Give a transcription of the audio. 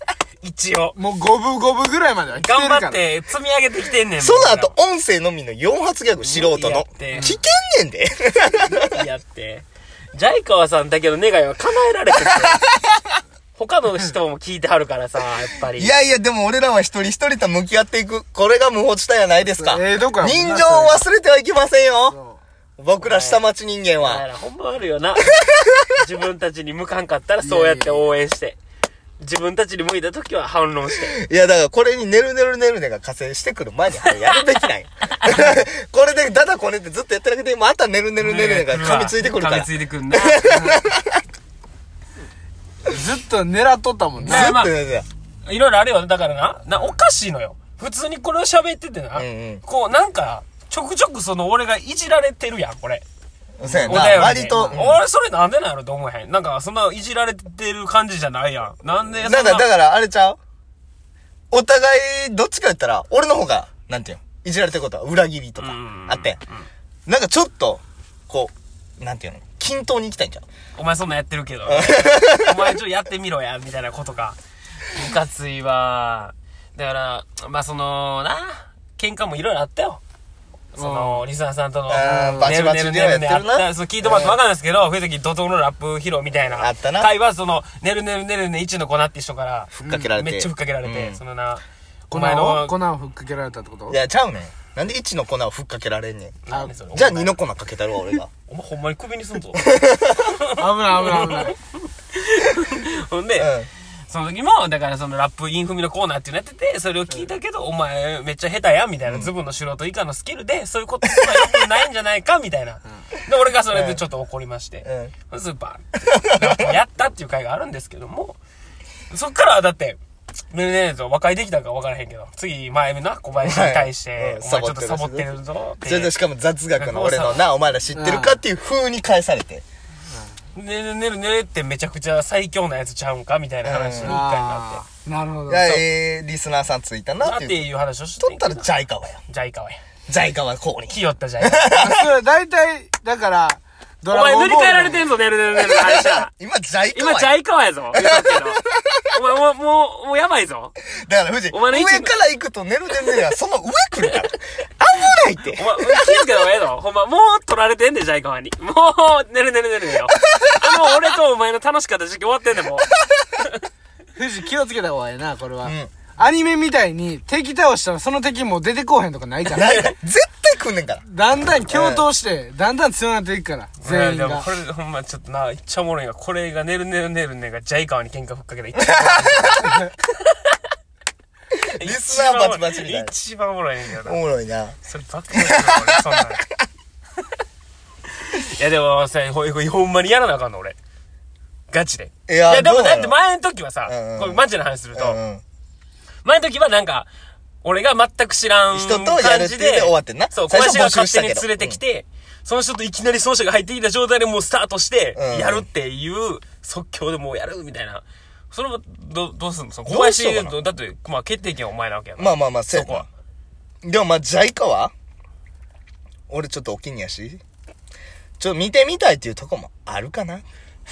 一応もう五分五分ぐらいまでは来てる頑から。張って積み上げてきてんねんその後、音声のみの4発ギャグ素人無理やのっ。て聞けんねんで。やってジャイカワさんだけの願いは叶えられてて他の人も聞いてはるからさ、やっぱり。いやいや、でも俺らは一人一人と向き合っていく。これが無法地帯やないですか。ええどこやもん人な情を忘れてはいけませんよ。そ僕ら下町人間だかは。らほんまあるよな。自分たちに向かんかったらそうやって応援して。自分たちに向いた時は反論して。いや、だからこれにねるねるねるねが加勢してくる前にあれやるべき ない。これでダダこねってずっとやってるだけで、またねるねるねるねが噛みついてくるから。噛みついてくるな。うずっと狙っとったもんずねっまあまあとねるいろいろあるよね。だからな、な、おかしいのよ。普通にこれを喋っててな、うんうんこうなんか、ちょくちょくその俺がいじられてるやん、これ。そうやおな。便りで割と。うん俺それなんでなんやろと思えへん。なんかそんないじられてる感じじゃないやん。なんでそんななんか、だから、あれちゃうお互い、どっちか言ったら、俺の方が、なんていうのいじられてることは裏切りとかうんうんう、んあってん。なんかちょっと、こう、なんていうの均等に行きたいんちゃうお前そんなんやって るけど。お前ちょっとやってみろや、みたいなことか。ムカついわ。だから、まあその、な、喧嘩もいろいろあったよ。その、リスナーさんとの、あーバチバチねるにねるねるねやってるなあったそう聞いてもらってわかるんないですけど、冬時怒涛のラップ披露みたいな。あったな会話、その、ねるねるねるね一の粉って人から、ふっかけられて。めっちゃふっかけられて、うんそのな、粉お前をの、粉をふっかけられたってこといや、ちゃうねん。なんで1の粉をふっかけられんねん。なんでそれじゃあ2の粉かけたるわ、俺が。お前ほんまに首に すんぞ。危ない危ない危ないほんで、うその時も、だからそのラップインフミのコーナーっていうのやってて、それを聞いたけど、お前めっちゃ下手やんみたいな、ズブの素人以下のスキルで、そういうことすら良くないんじゃないかみたいな。で、俺がそれでちょっと怒りまして、スーパー、ラップやったっていう回があるんですけども、そっからはだって、ねえねえと和解できたんか分からへんけど、次、前目な、小林に対して、うんお前ちょっとサボってるぞっん。それでてし。かも雑学の俺のな、お前ら知ってるかっていう風に返されて。ねえねえねえってめちゃくちゃ最強なやつちゃうんかみたいな話に一回なあって。ーなるほどいや、えー、リスナーさんついたななっってていう。いう話をして取ったらジャイカワや。ジャイカわや。ジャイカワこうに。気よったジャイカあそれは大体だからドお前塗り替えられるてんぞ、ねるねるねるの 話は。今ジャイカワ今、やジャイカワ やぞ。言うとくけどお前、もう、もう、もうやばいぞ。だから、富士、お前の位置上から行くと寝る寝る寝るはその上来るから。危ないって。お前、気をつけた方がえ えぞ。ほんま、もう取られてんで、ジャイカワに。もう、ねるねるねるねよ。あの、俺とお前の楽しかった時期終わってんで、もう。富士気をつけた方がええなこれは、うんアニメみたいに敵倒したらその敵もう出てこうへんとかない からないない。絶対来んねんから。だんだん共闘して、だんだん強なっていくから、全員いやでもがこ。れほんまちょっとな、いっちゃおもろいが、これがねるねるねるねがジャイカワに喧嘩ふっかけ た。一番リスナーバチバチみたいな。一番おもろいねんけどなお。もろいな。それバカだよ俺そんなんいやでもさほほほんまにやらなあかんの俺ガチでいやでどもうなのだって前の時はさ、うんうんこれマジな話するうと、んうん。前の時はなんか俺が全く知らん人とやる感ってじ言ってで終わってんなそう小最初林が募集勝した手けにど連れてきて、その人といきなり奏者が入ってきた状態でもうスタートしてうんうんやるっていう即興でもうやるみたいなそれもどどうすんのその小どうし林ようかなだって、まあ、決定権はお前なわけやから、まあまあまあ、そうやそこはな。でもまあ、ジャイカは俺ちょっとお気にやし。ちょっと見てみたいっていうとこもあるかな。